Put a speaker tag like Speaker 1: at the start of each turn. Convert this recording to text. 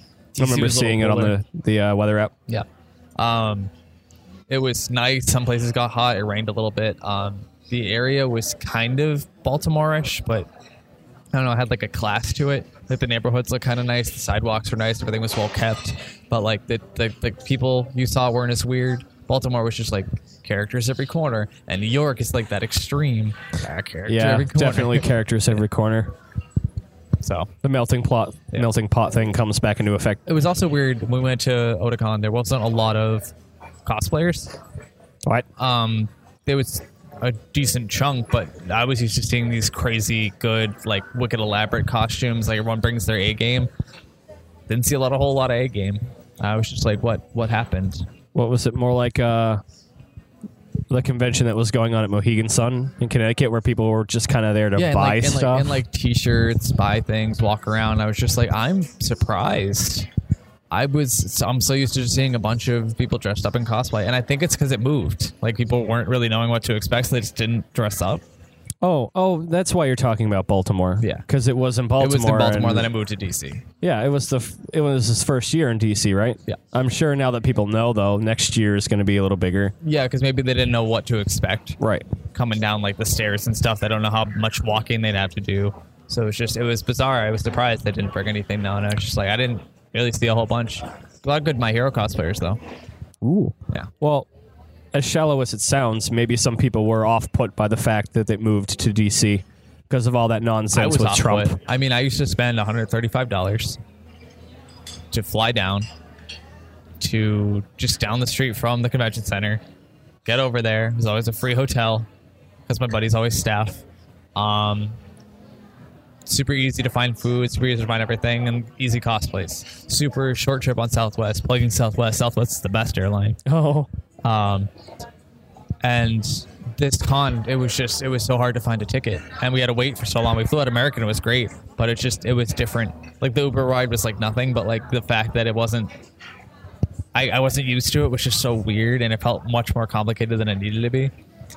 Speaker 1: I remember
Speaker 2: was a little
Speaker 1: seeing it on
Speaker 2: cooler.
Speaker 1: the the uh, weather app.
Speaker 2: Yeah. Um, it was nice. Some places got hot. It rained a little bit. Um, the area was kind of Baltimore-ish, but I don't know. Had like a class to it. Like the neighborhoods looked kind of nice. The sidewalks were nice. Everything was well kept. But like the, the the people you saw weren't as weird. Baltimore was just like characters every corner, and New York is like that extreme. Yeah, character
Speaker 1: Yeah,
Speaker 2: every corner.
Speaker 1: definitely characters every corner.
Speaker 2: So
Speaker 1: The melting plot, melting pot thing comes back into effect.
Speaker 2: it was also weird when we went to Otakon. There wasn't a lot of cosplayers.
Speaker 1: What?
Speaker 2: um, there was a decent chunk, but I was used to seeing these crazy, good, like wicked elaborate costumes. Like everyone brings their A game. Didn't see a lot, a whole lot of A game. I was just like, what, what happened?
Speaker 1: what was it more like? Uh, the convention that was going on at Mohegan Sun in Connecticut, where people were just kind of there to
Speaker 2: and
Speaker 1: buy
Speaker 2: like, and, like-
Speaker 1: stuff.
Speaker 2: and like t-shirts, buy things, walk around. I was just like, I'm surprised. I was, I'm so used to just seeing a bunch of people dressed up in cosplay, and I think it's because it moved. Like people weren't really knowing what to expect, so they just didn't dress up.
Speaker 1: Oh, oh, that's why you're talking about Baltimore.
Speaker 2: Yeah.
Speaker 1: because it was in
Speaker 2: It
Speaker 1: Baltimore.
Speaker 2: was in Baltimore,
Speaker 1: and-
Speaker 2: then it moved to DC.
Speaker 1: yeah, it was the f- it was his first year in DC, right?
Speaker 2: Yeah.
Speaker 1: I'm sure now that people know though, next year is going to be a little bigger.
Speaker 2: Yeah, because maybe they didn't know what to expect.
Speaker 1: Right.
Speaker 2: Coming down like the stairs and stuff. They don't know how much walking they'd have to do. So it was just, it was bizarre. I was surprised they didn't bring anything down. I was just like, I didn't really see a whole bunch. A lot of good My Hero cosplayers, though.
Speaker 1: Ooh.
Speaker 2: Yeah.
Speaker 1: Well, as shallow as it sounds, maybe some people were off put by the fact that it moved to DC because of all that nonsense
Speaker 2: I was
Speaker 1: with
Speaker 2: off
Speaker 1: Trump.
Speaker 2: foot. I mean, I used to spend $135 to fly down to just down the street from the convention center, get over there. There's always a free hotel because my buddy's always staff. Um, super easy to find food, super easy to find everything, and easy cosplays. Super short trip on Southwest, plugging Southwest. Southwest is the best airline
Speaker 1: Oh,
Speaker 2: um, and this con it was just it was so hard to find a ticket and we had to wait for so long we flew out american it was great but it's just it was different like the uber ride was like nothing but like the fact that it wasn't I, I wasn't used to it was just so weird and it felt much more complicated than it needed to be